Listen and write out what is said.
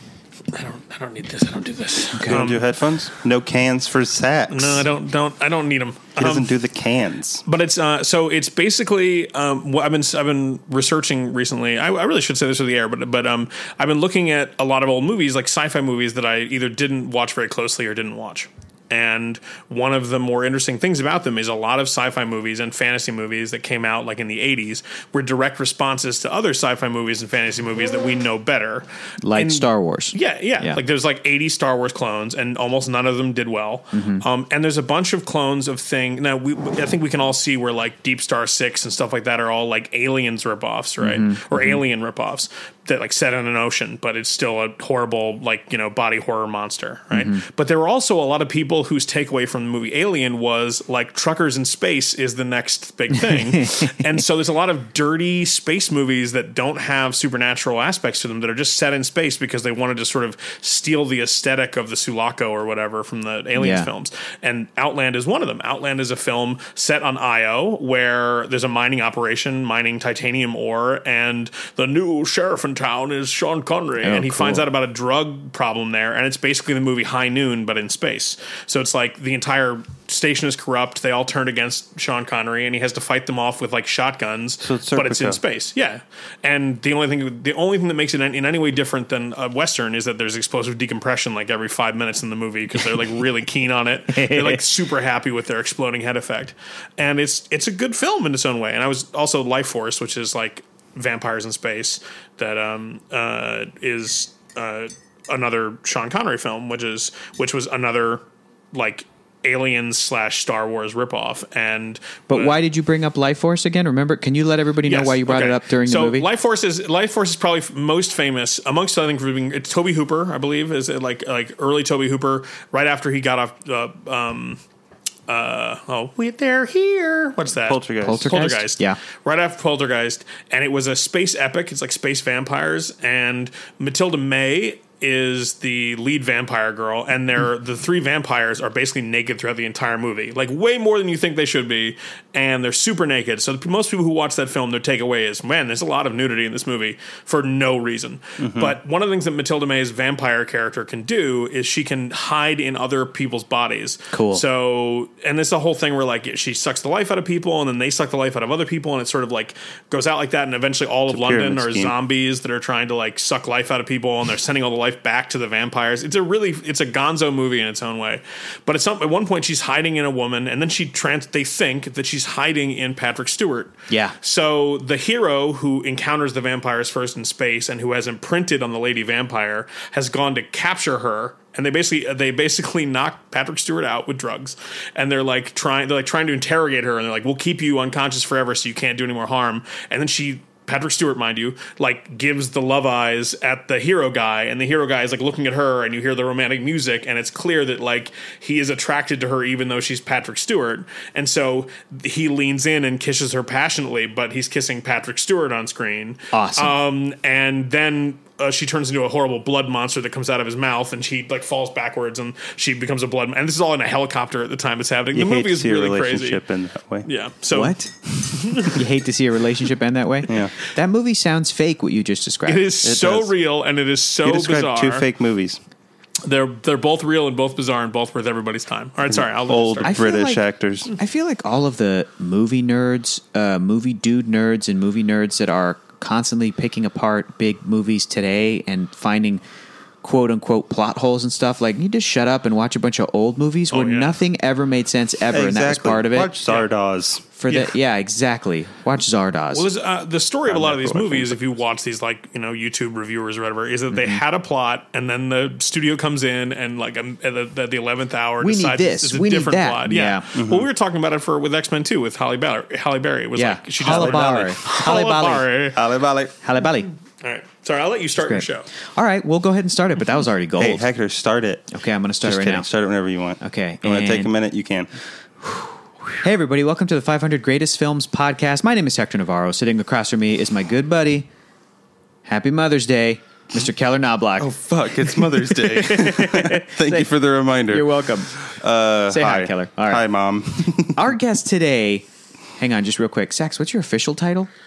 don't. I don't need this. I don't do this. You don't do headphones? No cans for sax. um, No, I don't. Don't. I don't need Um, them. He doesn't do the cans. but it's uh, so it's basically um, what I've been I've been researching recently. I, I really should say this to the air, but but um, I've been looking at a lot of old movies, like sci-fi movies that I either didn't watch very closely or didn't watch. And one of the more interesting things about them is a lot of sci-fi movies and fantasy movies that came out like in the '80s were direct responses to other sci-fi movies and fantasy movies that we know better, Like And- Star Wars. yeah, yeah, Yeah. Like there's like 80 Star Wars clones, and almost none of them did well. Um, and there's a bunch of clones of thing. Now we, I think we can all see where like Deep Star Six and stuff like that are all like aliens ripoffs, right? Or alien ripoffs that like set in an ocean, but it's still a horrible like you know body horror monster, right? But there were also a lot of people whose takeaway from the movie Alien was like truckers in space is the next big thing, and so there's a lot of dirty space movies that don't have supernatural aspects to them that are just set in space because they wanted to sort of steal the aesthetic of the Sulaco or whatever from the Aliens Yeah. films. And Outland is one of them. Outland is a film set on Io where there's a mining operation mining titanium ore, and the new sheriff in town is Sean Connery, and he cool. finds out about a drug problem there, and it's basically the movie High Noon but in space. So it's like the entire station is corrupt. They all turned against Sean Connery, and he has to fight them off with like shotguns, it's but it's in Serpico. space space. Yeah, and the only thing the only thing that makes it in, in any way different than a western is that there's explosive decompression like every five minutes in the movie because they're like really keen on it. They're like super happy with their exploding head effect, and it's it's a good film in its own way. And I was also Life Force, which is like vampires in space that um uh is uh another Sean Connery film, which is which was another like. Aliens slash Star Wars ripoff, and But why did you bring up Life Force again? Remember, can you let everybody know Yes, why you brought okay. it up during so the movie? Life Force is Life Force is probably f- most famous amongst I think for being it's Toby Hooper I believe is it like like early Toby Hooper right after he got off uh, um uh oh we they're here what's that Poltergeist. Poltergeist. Yeah. Right after Poltergeist. And it was a space epic. It's like space vampires. And Matilda May is the lead vampire girl. And they're the three vampires are basically naked throughout the entire movie. Like way more than you think they should be. And they're super naked. So the- most people who watch that film, their takeaway is, man, there's a lot of nudity in this movie for no reason. Mm-hmm. But one of the things that Matilda May's vampire character can do is she can hide in other people's bodies. Cool. So so and it's the whole thing where like she sucks the life out of people and then they suck the life out of other people and it sort of like goes out like that and eventually all of london pyramid are scheme. zombies that are trying to like suck life out of people and they're sending all the life back to the vampires it's a really it's a gonzo movie in its own way but at some at one point she's hiding in a woman and then she trans they think that she's hiding in patrick stewart Yeah. so the hero who encounters the vampires first in space and who has imprinted on the lady vampire has gone to capture her. And they basically they basically knock Patrick Stewart out with drugs, and they're like trying they're like trying to interrogate her, and they're like, "We'll keep you unconscious forever, so you can't do any more harm." And then she Patrick Stewart, mind you, like gives the love eyes at the hero guy, and the hero guy is like looking at her, and you hear the romantic music, and it's clear that like he is attracted to her even though she's Patrick Stewart, and so he leans in and kisses her passionately, but he's kissing Patrick Stewart on screen. Awesome. Um, and then uh, she turns into a horrible blood monster that comes out of his mouth, and she like falls backwards, and she becomes a blood. And this is all in a helicopter at the time it's happening. You the hate movie to is see a really crazy. relationship in that way. Yeah. So what? you hate to see a relationship end that way? Yeah. That movie sounds fake, what you just described. It is It so does. real and it is so You described bizarre. two fake movies. They're they're both real and both bizarre and both worth everybody's time. All right, sorry, I'll let you Old start. I feel British like- actors. I feel like all of the movie nerds, uh, movie dude nerds, and movie nerds that are constantly picking apart big movies today and finding quote unquote plot holes and stuff like you need to shut up and watch a bunch of old movies where Oh, yeah. nothing ever made sense ever and that was part of it Watch Zardoz. for Yeah. the yeah exactly watch zardoz Well, this, uh, the story of a lot of not these going movies, if you watch these like you know YouTube reviewers or whatever, is that they Mm-hmm. had a plot and then the studio comes in and like um, at the- at the eleventh hour We need decides this, is a we need different that. plot. Yeah. Yeah. Mm-hmm. Well, we were talking about it for with X Men Two with Halle Berry. Halle Berry was yeah like she just halibari halibari Halle Berry. Ali Bali. halibari All right, sorry, I'll let you start your Great. show. all right we'll go ahead and start it but that was already gold Hey, Hector, start it. okay i'm gonna start Just it right kidding. now Start it whenever you want. Okay, You want to take a and- minute? You can. Hey, everybody, welcome to the 500 Greatest Films podcast. My name is Hector Navarro. Sitting across from me is my good buddy. Happy Mother's Day, Mr. Keller Knobloch. Oh fuck! It's Mother's Day. Thank you for the reminder. You're welcome. Uh, Say hi, Keller. All right. Hi, mom. Our guest today, hang on just real quick. Sax, what's your official title?